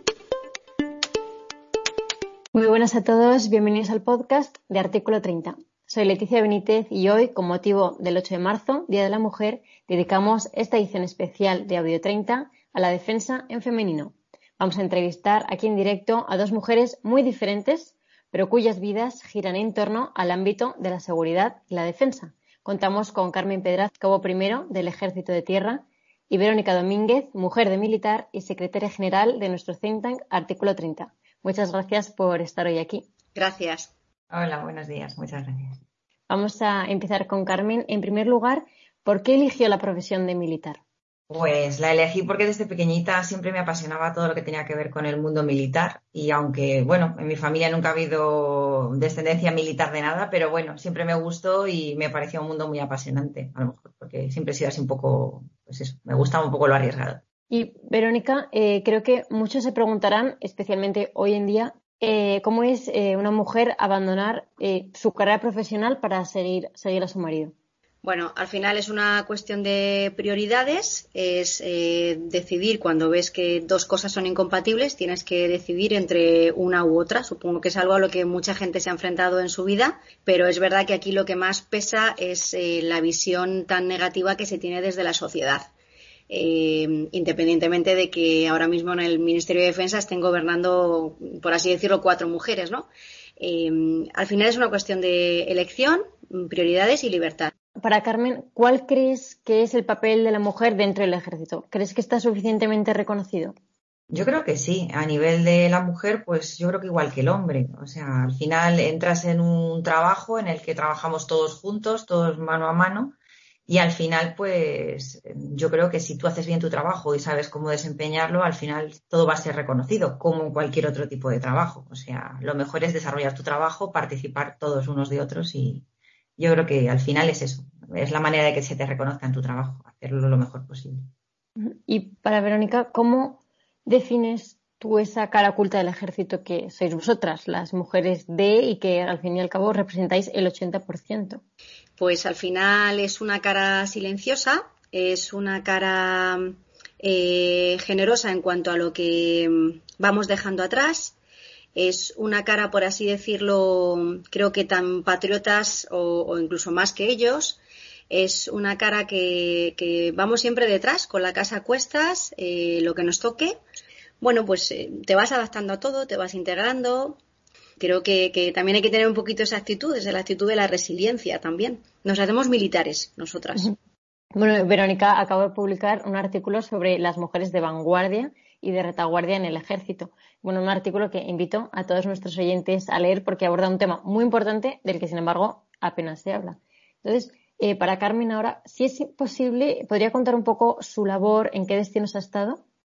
Muy buenas a todos, bienvenidos al podcast de Artículo 30. Soy Leticia Benítez y hoy, con motivo del 8 de marzo, Día de la Mujer, dedicamos esta edición especial de Audio 30 a la defensa en femenino. Vamos a entrevistar aquí en directo a dos mujeres muy diferentes, pero cuyas vidas giran en torno al ámbito de la seguridad y la defensa. Contamos con Carmen Pedraz, cabo primero del Ejército de Tierra, y Verónica Domínguez, mujer de militar y secretaria general de nuestro think tank Artículo 30. Muchas gracias por estar hoy aquí. Gracias. Hola, buenos días. Muchas gracias. Vamos a empezar con Carmen. En primer lugar, ¿por qué eligió la profesión de militar? Pues la elegí porque desde pequeñita siempre me apasionaba todo lo que tenía que ver con el mundo militar y aunque, bueno, en mi familia nunca ha habido descendencia militar de nada, pero bueno, siempre me gustó y me parecía un mundo muy apasionante, a lo mejor, porque siempre he sido así un poco, pues eso, me gustaba un poco lo arriesgado. Y Verónica, eh, creo que muchos se preguntarán, especialmente hoy en día, eh, cómo es eh, una mujer abandonar su carrera profesional para seguir, seguir a su marido. Bueno, al final es una cuestión de prioridades, es eh, decidir cuando ves que dos cosas son incompatibles, tienes que decidir entre una u otra. Supongo que es algo a lo que mucha gente se ha enfrentado en su vida, pero es verdad que aquí lo que más pesa es eh, la visión tan negativa que se tiene desde la sociedad. Eh, independientemente de que ahora mismo en el Ministerio de Defensa estén gobernando, por así decirlo, cuatro mujeres, ¿no? al final es una cuestión de elección, prioridades y libertad. Para Carmen, ¿cuál crees que es el papel de la mujer dentro del ejército? ¿Crees que está suficientemente reconocido? Yo creo que sí. A nivel de la mujer, pues yo creo que igual que el hombre. O sea, al final entras en un trabajo en el que trabajamos todos juntos, todos mano a mano. Y al final, pues yo creo que si tú haces bien tu trabajo y sabes cómo desempeñarlo, al final todo va a ser reconocido, como en cualquier otro tipo de trabajo. O sea, lo mejor es desarrollar tu trabajo, participar todos unos de otros y, yo creo que al final es eso, es la manera de que se te reconozca en tu trabajo, hacerlo lo mejor posible. Y para Verónica, ¿cómo defines tú esa cara oculta del ejército que sois vosotras, las mujeres de y que al fin y al cabo representáis el 80%? Pues al final es una cara silenciosa, es una cara eh, generosa en cuanto a lo que vamos dejando atrás, es una cara, por así decirlo, creo que tan patriotas o, incluso más que ellos. Es una cara que, vamos siempre detrás, con la casa a cuestas, eh, lo que nos toque. Bueno, pues eh, te vas adaptando a todo, te vas integrando. Creo que, también hay que tener un poquito esa actitud, desde la actitud de la resiliencia también. Nos hacemos militares, nosotras. Bueno, Verónica, acabo de publicar un artículo sobre las mujeres de vanguardia y de retaguardia en el ejército. Bueno, un artículo que invito a todos nuestros oyentes a leer porque aborda un tema muy importante del que, sin embargo, apenas se habla. Entonces, eh, para Carmen ahora, si es posible, ¿podría contar un poco su labor, en qué destinos ha estado?